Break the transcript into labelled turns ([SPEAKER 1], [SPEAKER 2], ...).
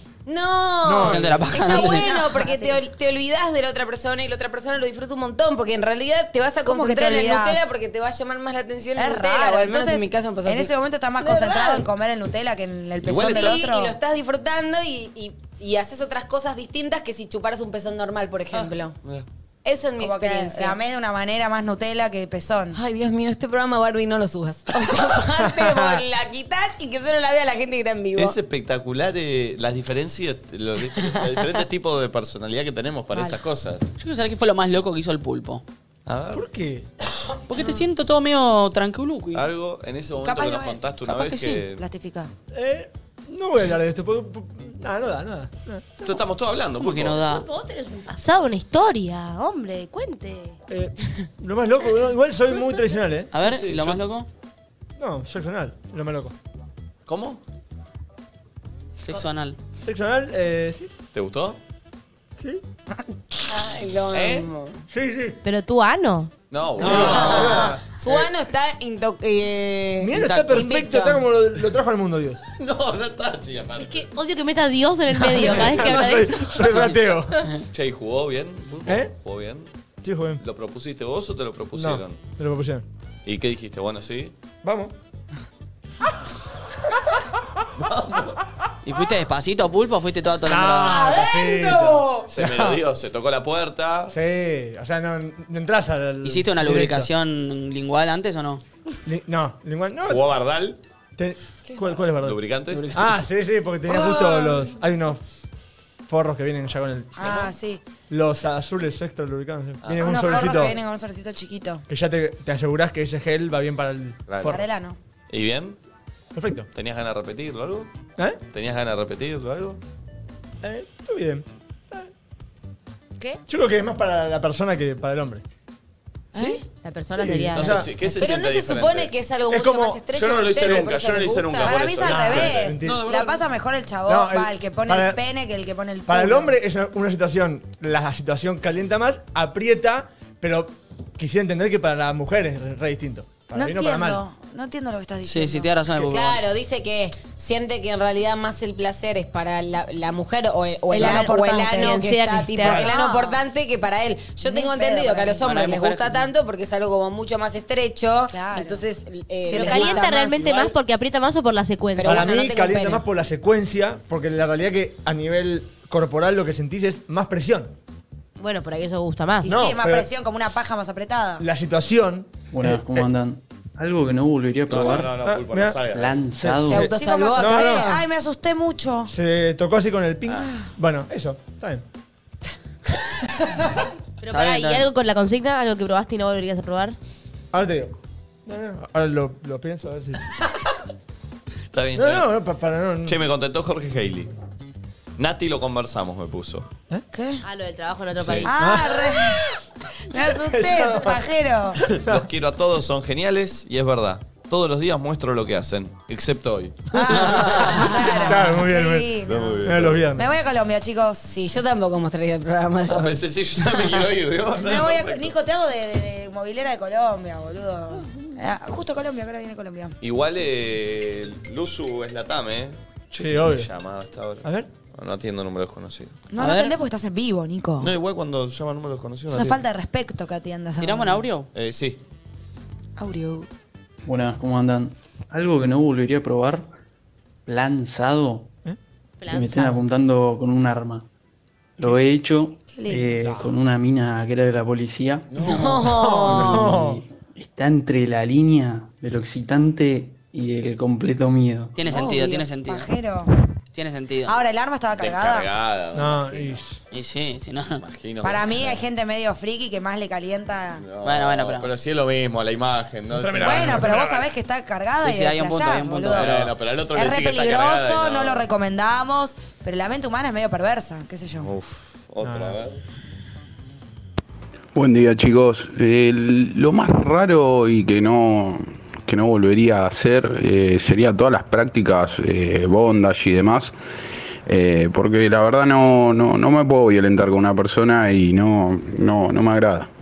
[SPEAKER 1] No,
[SPEAKER 2] No, Siento la paja,
[SPEAKER 1] está
[SPEAKER 2] ¿no?
[SPEAKER 1] bueno
[SPEAKER 3] No,
[SPEAKER 1] porque te, ol- te olvidás de la otra persona y la otra persona lo disfruta un montón porque en realidad te vas a
[SPEAKER 3] ¿Cómo que te
[SPEAKER 1] concentrar en el
[SPEAKER 3] olvidás?
[SPEAKER 1] Nutella porque te va a llamar más la atención el
[SPEAKER 3] Es
[SPEAKER 1] Nutella
[SPEAKER 3] raro,
[SPEAKER 1] o al menos
[SPEAKER 3] entonces,
[SPEAKER 1] en mi caso me pasó
[SPEAKER 3] en
[SPEAKER 1] así.
[SPEAKER 3] ese momento estás más
[SPEAKER 1] ¿Verdad?
[SPEAKER 3] concentrado en comer el Nutella que en el
[SPEAKER 1] Sí,
[SPEAKER 3] pezón del
[SPEAKER 1] y
[SPEAKER 3] otro.
[SPEAKER 1] lo estás disfrutando y, y- y haces otras cosas distintas que si chuparas un pezón normal, por ejemplo. Eso en mi
[SPEAKER 3] Ah. Como que
[SPEAKER 1] experiencia.
[SPEAKER 3] la amé de una manera más Nutella que pezón.
[SPEAKER 1] Ay, Dios mío, este programa Barbie no lo subas. Aparte, vos la quitas y que solo la vea la gente que está en vivo.
[SPEAKER 4] Es espectacular eh, las diferencias, los, dif- los diferentes tipos de personalidad que tenemos para
[SPEAKER 2] Mal.
[SPEAKER 4] esas cosas.
[SPEAKER 2] Yo quiero saber qué fue lo más loco que hizo el pulpo.
[SPEAKER 4] ¿Por
[SPEAKER 5] qué?
[SPEAKER 2] Porque te siento todo medio tranquiluqui.
[SPEAKER 4] Algo en ese momento
[SPEAKER 2] Capaz
[SPEAKER 4] que
[SPEAKER 2] no
[SPEAKER 4] nos
[SPEAKER 2] es.
[SPEAKER 4] contaste una
[SPEAKER 2] Capaz
[SPEAKER 4] vez
[SPEAKER 2] que
[SPEAKER 4] que.
[SPEAKER 2] sí.
[SPEAKER 3] Plastifica.
[SPEAKER 5] Eh, no voy a hablar de esto. Porque, porque- nada, no da, no da.
[SPEAKER 4] Esto Estamos todos hablando.
[SPEAKER 2] ¿Cómo que no da?
[SPEAKER 6] Vos tenés un pasado, una historia, hombre, cuente.
[SPEAKER 5] Eh, lo más loco, no, igual soy muy tradicional, ¿eh?
[SPEAKER 2] A ver, Sí, sí, ¿lo yo- más loco?
[SPEAKER 5] No, sexo anal, lo más loco.
[SPEAKER 4] ¿Cómo?
[SPEAKER 2] Sexo anal.
[SPEAKER 5] Sexo anal, eh, sí.
[SPEAKER 4] ¿Te gustó?
[SPEAKER 5] Sí.
[SPEAKER 1] Ay, lo
[SPEAKER 5] ¿Eh?
[SPEAKER 1] amo.
[SPEAKER 5] Sí, sí.
[SPEAKER 6] Pero tu ano.
[SPEAKER 4] No,
[SPEAKER 5] boludo.
[SPEAKER 1] Su ano está into- eh,
[SPEAKER 5] Mi ano está
[SPEAKER 1] intacto.
[SPEAKER 5] perfecto, está como lo, lo trajo al mundo Dios.
[SPEAKER 4] No, no está así, aparte.
[SPEAKER 6] Que odio que meta a Dios en el medio cada vez que habla de
[SPEAKER 5] soy, soy mateo.
[SPEAKER 4] Che, ¿y jugó bien? ¿Eh? ¿Jugó bien?
[SPEAKER 5] Sí, jugué.
[SPEAKER 4] ¿Lo propusiste vos o te lo
[SPEAKER 5] No,
[SPEAKER 4] propusieron?
[SPEAKER 5] te lo propusieron.
[SPEAKER 4] ¿Y qué dijiste? Bueno, sí.
[SPEAKER 5] Vamos.
[SPEAKER 2] ¿Y fuiste despacito, pulpo, o fuiste todo atorando
[SPEAKER 5] Ah, ¡Adentro!
[SPEAKER 4] Se me lo dio, se tocó la puerta.
[SPEAKER 5] Sí, o sea, no, no entras al.
[SPEAKER 2] Mm. ¿Hiciste una
[SPEAKER 5] directo.
[SPEAKER 2] lubricación lingual antes o no?
[SPEAKER 5] Li- no, lingual. No.
[SPEAKER 4] ¿Jugó a Bardal?
[SPEAKER 5] Te- ¿Cuál, cuál es verdad?
[SPEAKER 4] ¿Lubricantes?
[SPEAKER 3] Ah.
[SPEAKER 5] Ah, sí, sí, porque tenía justo los. Hay unos forros que vienen ya con el.
[SPEAKER 3] Ah, sí.
[SPEAKER 5] Los azules extra lubricados. sí. Vienen con un
[SPEAKER 3] Unos forros
[SPEAKER 5] solecito.
[SPEAKER 3] que vienen con un solecito chiquito.
[SPEAKER 5] Que ya te, te asegurás que ese gel va bien para el
[SPEAKER 4] Claro.
[SPEAKER 5] forro.
[SPEAKER 3] Para el ano.
[SPEAKER 4] ¿Y bien?
[SPEAKER 5] Perfecto.
[SPEAKER 4] ¿Tenías ganas de repetirlo algo?
[SPEAKER 5] ¿Eh?
[SPEAKER 4] ¿Tenías ganas de repetirlo algo?
[SPEAKER 5] Eh, está bien.
[SPEAKER 6] ¿Qué?
[SPEAKER 5] Yo creo que es más para la persona que para el hombre.
[SPEAKER 3] ¿Eh?
[SPEAKER 6] La persona
[SPEAKER 5] Sí,
[SPEAKER 6] sería.
[SPEAKER 5] no sé si- ¿qué se
[SPEAKER 1] Pero no se supone que es algo mucho más estrecho.
[SPEAKER 4] yo no
[SPEAKER 1] que
[SPEAKER 4] lo hice
[SPEAKER 1] ustedes,
[SPEAKER 4] nunca,
[SPEAKER 1] por eso
[SPEAKER 4] yo no lo
[SPEAKER 1] les
[SPEAKER 4] hice
[SPEAKER 1] gusta. Ah,
[SPEAKER 4] nunca,
[SPEAKER 3] Para mí es al revés.
[SPEAKER 5] No, de
[SPEAKER 3] la pasa mejor el chabón,
[SPEAKER 5] No, el-
[SPEAKER 3] Oh, va, el que pone
[SPEAKER 5] para-
[SPEAKER 3] el pene que el que pone el
[SPEAKER 5] Para el
[SPEAKER 3] culo.
[SPEAKER 5] hombre es una situación, la situación calienta más, aprieta, pero quisiera entender que para la mujer es re distinto. Para
[SPEAKER 3] No
[SPEAKER 5] bien o para mal.
[SPEAKER 3] entiendo, no entiendo lo que estás diciendo.
[SPEAKER 2] Sí, sí, tienes razón. el Puma.
[SPEAKER 1] Claro, dice que siente que en realidad más el placer es para la, la mujer o el, o el
[SPEAKER 3] El
[SPEAKER 1] ano,
[SPEAKER 3] ano
[SPEAKER 1] o el
[SPEAKER 3] portante.
[SPEAKER 1] ano
[SPEAKER 3] Quien
[SPEAKER 1] que
[SPEAKER 3] sea
[SPEAKER 1] está,
[SPEAKER 3] que
[SPEAKER 1] tipo,
[SPEAKER 3] esté.
[SPEAKER 1] el ano
[SPEAKER 3] Ah.
[SPEAKER 1] portante que para él. Yo tengo
[SPEAKER 3] pedo
[SPEAKER 1] entendido que
[SPEAKER 3] para
[SPEAKER 1] a los
[SPEAKER 3] mí.
[SPEAKER 1] hombres
[SPEAKER 3] Para
[SPEAKER 1] les
[SPEAKER 3] mujeres
[SPEAKER 1] gusta tanto porque es algo como mucho más estrecho. Entonces, eh, les
[SPEAKER 6] Pero
[SPEAKER 1] gusta
[SPEAKER 6] calienta
[SPEAKER 1] más.
[SPEAKER 6] realmente más porque aprieta más o por la secuencia.
[SPEAKER 5] para mí calienta más por la secuencia, porque la realidad que a nivel corporal lo que sentís es más presión.
[SPEAKER 6] Bueno, por ahí eso gusta más.
[SPEAKER 3] Y
[SPEAKER 5] No,
[SPEAKER 3] sí, más
[SPEAKER 5] pero-
[SPEAKER 3] presión, como una paja más apretada.
[SPEAKER 5] La situación...
[SPEAKER 7] Bueno,
[SPEAKER 2] Eh,
[SPEAKER 7] ¿cómo andan? Algo que no volvería a probar.
[SPEAKER 5] no, no, Pulpo, no
[SPEAKER 7] Ah,
[SPEAKER 5] salga.
[SPEAKER 7] Lanzado.
[SPEAKER 5] Se auto-
[SPEAKER 3] Chicos, me
[SPEAKER 5] No,
[SPEAKER 3] asusté.
[SPEAKER 5] no.
[SPEAKER 3] Ay, me asusté mucho.
[SPEAKER 5] Se tocó así con el ping.
[SPEAKER 3] Ah.
[SPEAKER 5] Bueno, eso, está bien.
[SPEAKER 6] Pero pará, ¿y algo con la consigna? ¿Algo que probaste y no volverías a probar?
[SPEAKER 5] Ahora te digo. Ahora lo, lo pienso, a ver si...
[SPEAKER 4] Está bien.
[SPEAKER 5] No,
[SPEAKER 4] está bien.
[SPEAKER 5] no, no, pa- para no... no.
[SPEAKER 4] Che, me contentó Jorge Haley. Nati lo conversamos, me puso.
[SPEAKER 3] ¿Qué?
[SPEAKER 6] Ah, lo del trabajo en otro
[SPEAKER 4] Sí.
[SPEAKER 6] país.
[SPEAKER 3] Ah, re- me asusté, pajero.
[SPEAKER 4] Los quiero a todos, son geniales y es verdad. Todos los días muestro lo que hacen, excepto hoy.
[SPEAKER 5] Claro, muy bien, muy
[SPEAKER 3] Ah,
[SPEAKER 5] bien.
[SPEAKER 3] Sí,
[SPEAKER 4] Está muy bien.
[SPEAKER 5] Eh, los viernes.
[SPEAKER 3] Me voy a Colombia, chicos. Sí,
[SPEAKER 1] Yo tampoco mostraría el programa. de
[SPEAKER 4] Ah,
[SPEAKER 1] hoy.
[SPEAKER 4] pensé, sí, yo ya me quiero ir, digo.
[SPEAKER 3] Me voy a, Nico, te hago de, de- de movilera de Colombia, boludo. Ah, Justo Colombia, que ahora viene Colombia.
[SPEAKER 4] Igual eh, Luzu es la TAM, ¿eh?
[SPEAKER 5] Sí,
[SPEAKER 4] ¿quién me
[SPEAKER 5] obvio.
[SPEAKER 4] llama hasta ahora?
[SPEAKER 5] A ver.
[SPEAKER 4] No, no atiendo números desconocidos.
[SPEAKER 3] No, no atendés porque estás en vivo, Nico.
[SPEAKER 4] No, igual cuando llaman números desconocidos.
[SPEAKER 3] Es
[SPEAKER 4] no
[SPEAKER 3] una falta de respeto que atiendas. a
[SPEAKER 2] ¿Tiramos un
[SPEAKER 3] Manuel.
[SPEAKER 2] Aureo?
[SPEAKER 4] Eh, sí.
[SPEAKER 3] Aureo.
[SPEAKER 7] Buenas, ¿cómo andan? Algo que no volvería a probar. Lanzado.
[SPEAKER 3] ¿Eh?
[SPEAKER 7] Que me estén apuntando con un arma. Lo he hecho
[SPEAKER 3] Qué lindo.
[SPEAKER 7] eh, con una mina que era de la policía.
[SPEAKER 1] No.
[SPEAKER 3] Oh.
[SPEAKER 7] Y Está entre la línea del excitante y el completo miedo.
[SPEAKER 2] Tiene sentido,
[SPEAKER 3] Obvio,
[SPEAKER 2] tiene sentido.
[SPEAKER 3] Pajero.
[SPEAKER 2] Tiene sentido.
[SPEAKER 3] Ahora, el arma estaba cargada.
[SPEAKER 4] Cargada.
[SPEAKER 5] No, y...
[SPEAKER 2] Y sí, si no.
[SPEAKER 4] Imagino.
[SPEAKER 3] Para mí hay gente medio friki que más le calienta.
[SPEAKER 4] No,
[SPEAKER 2] Bueno, bueno, pero-
[SPEAKER 4] Pero sí es lo mismo, la imagen, ¿no? Sí.
[SPEAKER 3] Bueno, pero vos sabés que está cargada
[SPEAKER 2] Sí,
[SPEAKER 3] y
[SPEAKER 2] sí,
[SPEAKER 3] le
[SPEAKER 2] hay un punto,
[SPEAKER 3] flashás,
[SPEAKER 2] hay un punto,
[SPEAKER 3] boludo.
[SPEAKER 2] pero-
[SPEAKER 4] Bueno, pero al otro le
[SPEAKER 3] Es re
[SPEAKER 4] sí que está
[SPEAKER 3] peligroso,
[SPEAKER 4] cargada y
[SPEAKER 3] no. lo recomendamos, pero la mente humana es medio perversa, qué sé yo.
[SPEAKER 4] Uf, otra, a ver.
[SPEAKER 8] Buen día chicos. El- lo más raro y que no, que no volvería a hacer eh, sería todas las prácticas eh, bondage y demás. eh, porque la verdad no, no, no me puedo violentar con una persona y no, no, no me agrada.